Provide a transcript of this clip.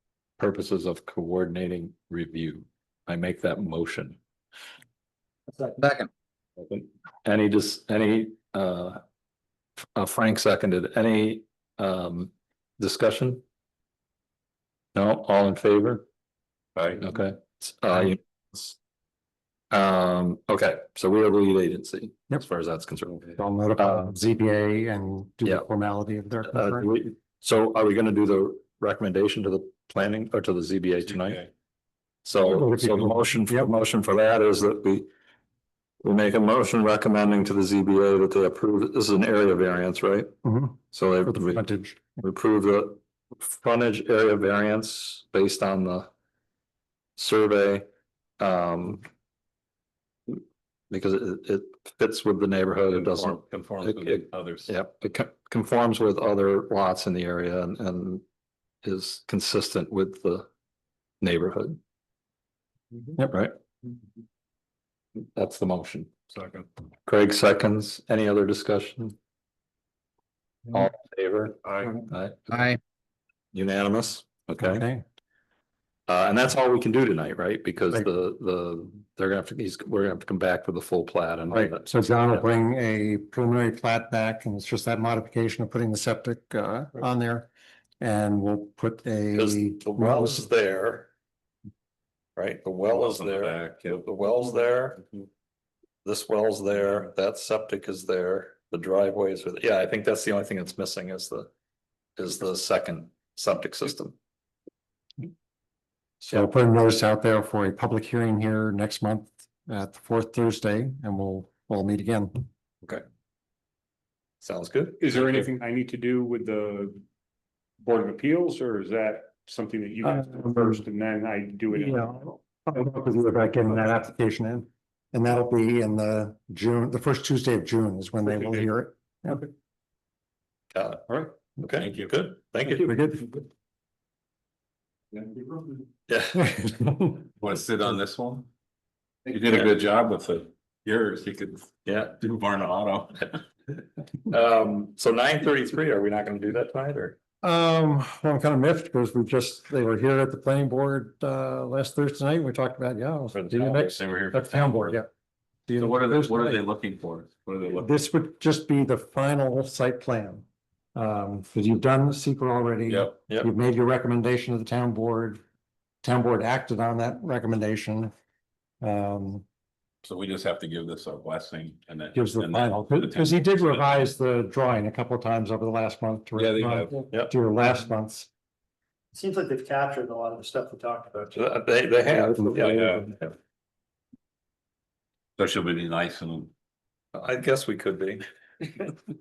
purposes of coordinating review. I make that motion. Second. Any just, any, uh, uh, Frank seconded, any, um, discussion? No, all in favor? Right, Okay. it's, uh, it's- Um, okay, so we are the lead agency, as far as that's concerned. I'll notify Uh, ZBA and do yeah. the formality of their Uh, do concurrent. we- so are we gonna do the recommendation to the planning or to the ZBA tonight? Okay. So, so the motion, the motion for that is that we. We make a motion recommending to the ZBA that they approve, this is an area variance, right? Mhm, So they For the we frontage. approve the frontage area variance based on the. Survey, um. Because it, it fits with the neighborhood, it doesn't, Conform- Conforms it- it- with others. yep, it co- conforms with other lots in the area and, and. Is consistent with the neighborhood. Yep, right. That's the motion. Second. Craig seconds. Any other discussion? All in favor? I, Aye. Aye. Unanimous? Okay. Okay, Uh, and that's all we can do tonight, right? Because Right. the, the, they're gonna have to, he's, we're gonna have to come back with the full plat and. all right. that. So John will bring a preliminary plat back and it's just that modification of putting the septic uh on there. And we'll put Because a. the well is there. Right? The well is Wells in the there. back, The yeah. the well's there. This well's there. That septic is there. The driveways are, th- yeah, I think that's the only thing that's missing is the, is the second septic system. So I'll put a notice out there for a public hearing here next month at the fourth Thursday and we'll, we'll meet again. Sounds good. Is there Thank you. anything I need to do with the Board of Appeals, or is that something that you guys do Um, first and then I do it? Yeah, I'll talk with you about getting that application in. And that'll be in the June, the first Tuesday of June is when they will hear it. Got it. All right. Okay. Thank you. Good. Thank you. Very good. Yeah. want to sit on this one? You did a good job with it. Yours, you could Yeah. do Varna Auto. Um, so nine thirty-three, are we not gonna do that tonight or? Um, well, I'm kind of miffed because we just, they were here at the planning board uh last Thursday night. We talked about, yeah, I'll For the do you town, next, They were here. that's town board, yeah. Do you So what are they, next what are they Thursday. looking for? What are they looking? This would just be the final site plan. Um, because you've done the secret already. Yep, Yep. You've made your recommendation to the town board. Town board acted on that recommendation. Um, so we just have to give this a blessing and then. gives the and then final, because he did revise the drawing a couple of times over the last month. to Yeah, they respond have. Yep. To your last month's. Seems like they've captured a lot of the stuff we talked about. Uh, They, they have. Yeah, yeah. Yeah. So she'll be nice and I guess we could be.